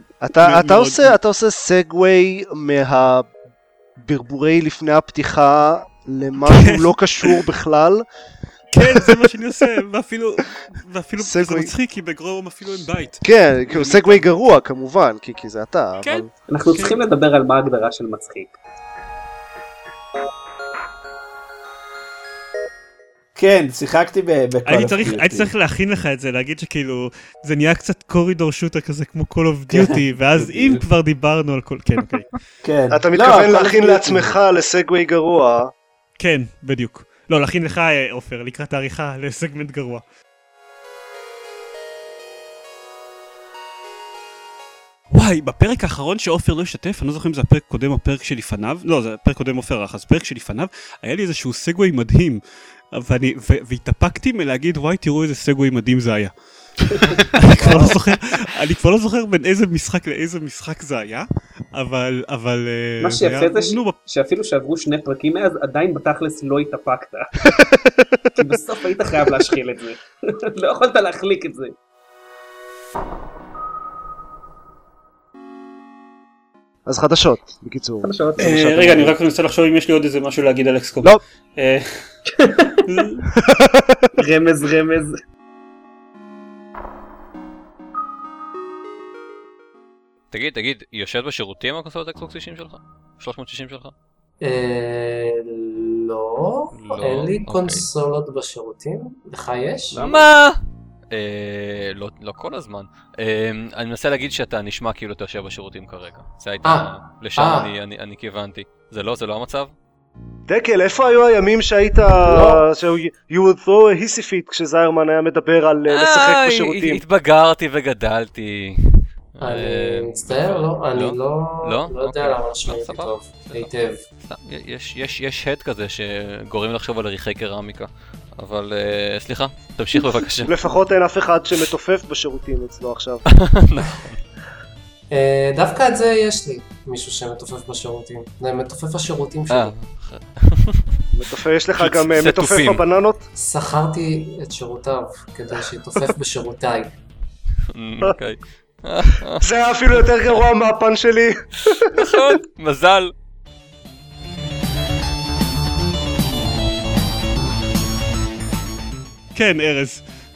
אתה, אתה, עושה, אתה עושה סגווי מהברבורי לפני הפתיחה למשהו לא קשור בכלל. כן, זה מה שאני עושה, ואפילו, ואפילו זה סגווי. מצחיק, כי בגרו הום אפילו אין בית. כן, כאילו, סגווי גרוע כמובן, כי, כי זה אתה, אבל... אנחנו צריכים לדבר על מה ההגדרה של מצחיק. כן, שיחקתי ב- בכל... הייתי צריך, הפעילות. הייתי צריך להכין לך את זה, להגיד שכאילו, זה נהיה קצת קורידור שוטר כזה כמו Call of Duty, ואז אם כבר דיברנו על כל... כן, אוקיי. כן. אה. אתה לא, מתכוון הכל להכין מדויק. לעצמך לסגווי גרוע. כן, בדיוק. לא, להכין לך, אה, עופר, לקראת העריכה לסגמנט גרוע. וואי, בפרק האחרון שעופר לא השתתף, אני לא זוכר אם זה הפרק קודם או הפרק שלפניו, לא, זה הפרק קודם עופר ערך, אז פרק שלפניו, היה לי איזשהו סגווי מדהים, ואני, ו- והתאפקתי מלהגיד, וואי, תראו איזה סגווי מדהים זה היה. אני כבר לא זוכר, אני כבר לא זוכר בין איזה משחק לאיזה משחק זה היה, אבל, אבל... אה, מה היה- שיפה זה ש- שאפילו שעברו שני פרקים מאז, עדיין בתכלס לא התאפקת. כי בסוף היית חייב להשחיל את זה. לא יכולת להחליק את זה. אז חדשות, בקיצור. חדשות. אה, רגע, אני רק מנסה לחשוב אם יש לי עוד איזה משהו להגיד על אה, אקסקום. לא. רמז רמז. תגיד, תגיד, היא יושבת בשירותים הקונסולת אקסבוקס 90 שלך? 360 שלך? אה, לא, לא, אין לי אוקיי. קונסולות בשירותים. לך יש? מה? אה, לא, לא כל הזמן. אה, אני מנסה להגיד שאתה נשמע כאילו אתה יושב בשירותים כרגע. זה אה, הייתה... לשם אה. אני, אני, אני כיוונתי. זה לא, זה לא המצב? דקל, איפה היו הימים שהיית... שהוא- you would throw a hissy fit כשזיירמן היה מדבר על אה, לשחק אה, בשירותים? הת- התבגרתי וגדלתי. אני אה, מצטער, לא, אני לא- לא לא יודע אוקיי. למה לא שמעתי סבבה, טוב, סבבה. היטב. סתם, יש- יש- יש הד כזה שגורם לחשוב על ריחי קרמיקה. אבל אה, סליחה, תמשיך בבקשה. כן. לפחות אין אף אחד שמתופף בשירותים אצלו עכשיו. אה, דווקא את זה יש לי, מישהו שמתופף בשירותים. זה מתופף אה. השירותים שלי. מתופף- יש לך גם אה, מתופף סטופים. בבננות? שכרתי את שירותיו כדי שיתופף בשירותיי. אוקיי. אה. זה היה אפילו יותר גרוע מהפן שלי. נכון. מזל. כן, ארז.